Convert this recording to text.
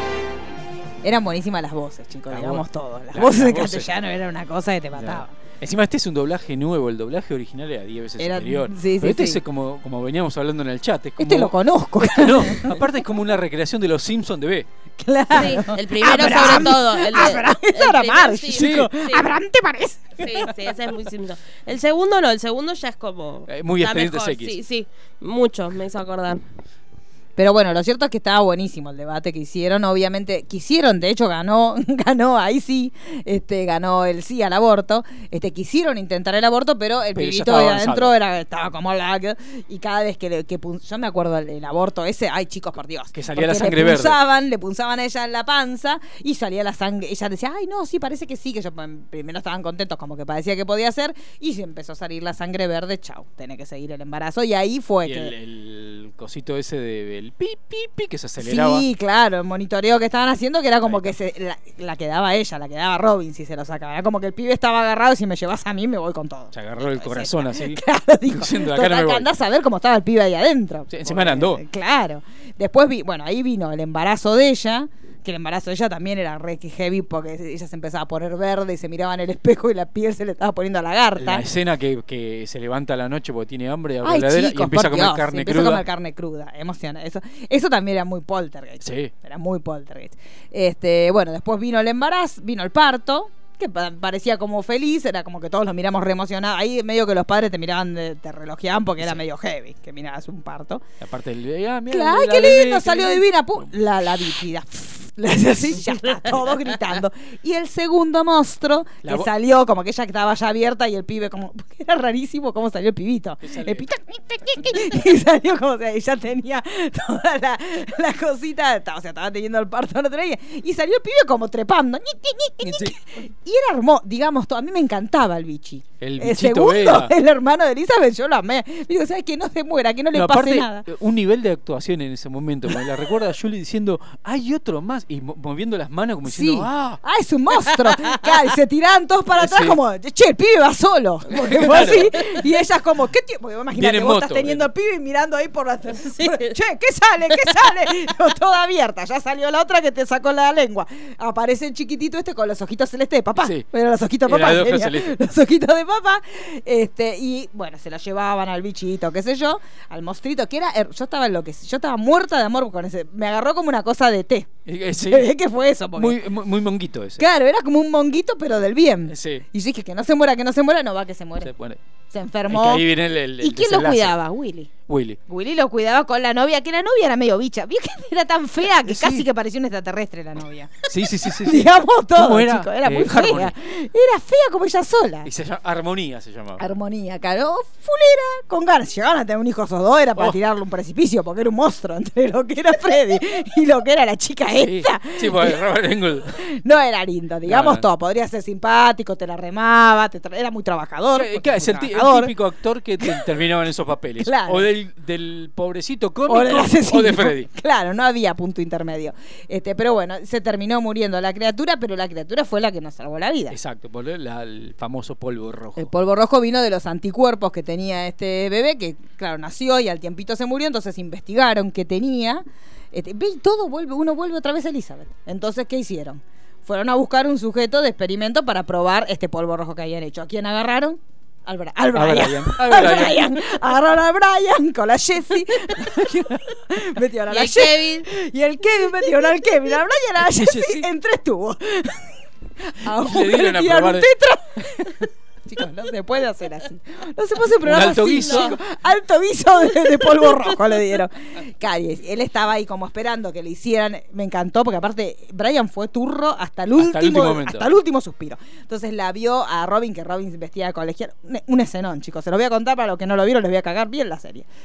Eran buenísimas las voces, chicos, Las digamos voces. todo. Las Las- voces las en voces. castellano era una cosa que te mataba. Encima este es un doblaje nuevo, el doblaje original era 10 veces Era- superior. sí, sí, Pero este sí. es como, como veníamos hablando en el chat. Es como, Este lo conozco. No, aparte es como una recreación de los Simpsons de B. claro. Sí, el primero sobre Abraham. todo. El de- Abraham, el eso era primero, Marge, sí, chico. sí. Abraham, ¿te parece? Sí, sí, ese es muy simple. El segundo no, el segundo ya es como. Eh, muy está Expedientes mejor. X. Sí, sí, mucho, me hizo acordar. Pero bueno, lo cierto es que estaba buenísimo el debate que hicieron. Obviamente, quisieron, de hecho, ganó, ganó, ahí sí, este, ganó el sí al aborto. Este, quisieron intentar el aborto, pero el Pero ya pibito estaba de avanzado. adentro era, estaba como la. Y cada vez que, le- que pun- yo me acuerdo el, el aborto ese, ay chicos, por Dios. Que salía la Porque sangre le verde. punzaban, Le punzaban a ella en la panza y salía la sangre. Ella decía, ay no, sí, parece que sí, que yo primero estaban contentos, como que parecía que podía ser, y se empezó a salir la sangre verde, chau, tiene que seguir el embarazo. Y ahí fue Y que. el, el cosito ese del pi, pi, pi, que se aceleraba. Sí, claro, el monitoreo que estaban haciendo que era como Ahí que se, la, la quedaba ella, la quedaba Robin si se lo sacaba. Era como que el pibe estaba agarrado y si me llevas a mí me voy con todo. Se agarró el corazón así. Claro, dijo. Diciendo, "Acá no Total, me que voy". andás a ver cómo estaba el pibe ahí adentro. Eh, Sí, encima eran dos. Claro. Después, vi, bueno, ahí vino el embarazo de ella, que el embarazo de ella también era re que heavy porque ella se empezaba a poner verde y se miraba en el espejo y la piel se le estaba poniendo a lagarta. La escena que, que se levanta a la noche porque tiene hambre abre la Ay, heladera chicos, y empieza a por comer Dios, carne empieza a cruda. comer carne cruda, emociona. Eso, eso también era muy poltergeist. Sí. Era muy poltergeist. Este, bueno, después vino el embarazo, vino el parto, que pa- parecía como feliz, era como que todos lo miramos re emocionados. Ahí medio que los padres te miraban, de- te relojeaban porque era medio heavy, que mirabas un parto. Aparte del. Ah, mira, Claro, ¡Ay, la qué bebé, lindo! qué Salió lindo. divina. pu- La, la bípida. Le hace así, ya está todo gritando. Y el segundo monstruo La que bo- salió, como que ella estaba ya abierta y el pibe, como. Era rarísimo cómo salió el pibito. El pita- Y salió como sea, ella tenía toda la, la cosita. estaba- O sea, estaba teniendo el parto el otro día. Y salió el pibe como trepando. Y era hermoso. Digamos, to- a mí me encantaba el bichi. El Eh, bichito segundo, Vega. el hermano de Elizabeth, yo lo amé. Digo, ¿sabes que No se muera, que no le No, pase aparte, nada. eh, un nivel de actuación en ese momento. Me la recuerda a Julie diciendo, hay otro más. Y mo- moviendo las manos como Sí. diciendo, ¡ah! Ah, es un monstruo. Claro, y se tiraban todos para atrás Sí. como, che, el pibe va solo. Porque fue Claro. así. Y ellas como, ¿qué tío? Porque vos imaginate, Viene vos moto, estás teniendo al pibe y mirando ahí por la... por- Che, ¿qué sale? ¿Qué sale? Yo, Toda abierta. Ya salió la otra que te sacó la lengua. Aparece el chiquitito este con los ojitos celestes de papá. Sí. Bueno, los ojitos de Era papá. de ojos tenía celestes. Los ojitos de papá. Este, y bueno, se la llevaban al bichito, qué sé yo, al monstruito, que era... her- Yo estaba enloquecida. Yo estaba muerta de amor con ese. Me agarró como una cosa de té. Eh, eh, sí. ¿Qué fue eso? Porque- Muy, muy, muy monguito ese. Claro, era como un monguito, pero del bien. Sí. Y yo dije que no se muera, que no se muera, no va que se muere. Se pone- Se Es enfermó. que ahí viene el, el- ¿Y el quién lo desenlace. cuidaba? Willy. Willy. Willy lo cuidaba con la novia, que la novia era medio bicha. Vio que era tan fea que casi que parecía un extraterrestre la novia. Sí, sí, sí. sí, sí. Digamos todo, ¿Cómo era? chico. Era Eh, muy Harmony. fea. Era fea como ella sola. Y se llama- Armonía se llamaba. Armonía, claro. Fulera, con ganas. Llegaron a tener un hijo esos dos, era para Oh. tirarle un precipicio, porque era un monstruo entre lo que era Freddy y lo que era la chica Sí, esta. sí, porque Robert Englund. No era lindo, digamos No, no. todo. Podría ser simpático, te la remaba, te tra- era muy trabajador. Eh, porque claro, era es muy el, ti- el trabajador. típico actor que te- terminaba en esos papeles. Claro. O del, del pobrecito cómico O del asesino. o de Freddy. Claro, no había punto intermedio. Este, pero bueno, se terminó muriendo la criatura, pero la criatura fue la que nos salvó la vida. Exacto, por el, la- el famoso polvo rojo. El polvo rojo vino de los anticuerpos que tenía este bebé, que claro, nació y al tiempito se murió, entonces investigaron qué tenía. Este, ve, y todo vuelve, uno vuelve otra vez a Elizabeth. Entonces, ¿qué hicieron? Fueron a buscar un sujeto de experimento para probar este polvo rojo que habían hecho. ¿A quién agarraron? Al, Bra- al A Brian. Brian. A Al Brian. Brian. Agarraron a Brian con la Jessie. metieron a Y la el Jessie. Kevin. Y el Kevin metieron al Kevin. A Brian a la Sí, sí, Jessie sí. en tres tubos. A Le uno dieron a le tiraron probar un de- tetra. Chicos, no se puede hacer así. No se puede hacer un programa alto así, guiso. chicos. Alto guiso de, de polvo rojo le dieron. Caries. Él estaba ahí como esperando que le hicieran. Me encantó porque aparte Brian fue turro hasta el último, Hasta el último momento. hasta el último suspiro. Entonces la vio a Robin, que Robin vestía de colegial. Un, un escenón, chicos. Se lo voy a contar para los que no lo vieron, les voy a cagar bien la serie.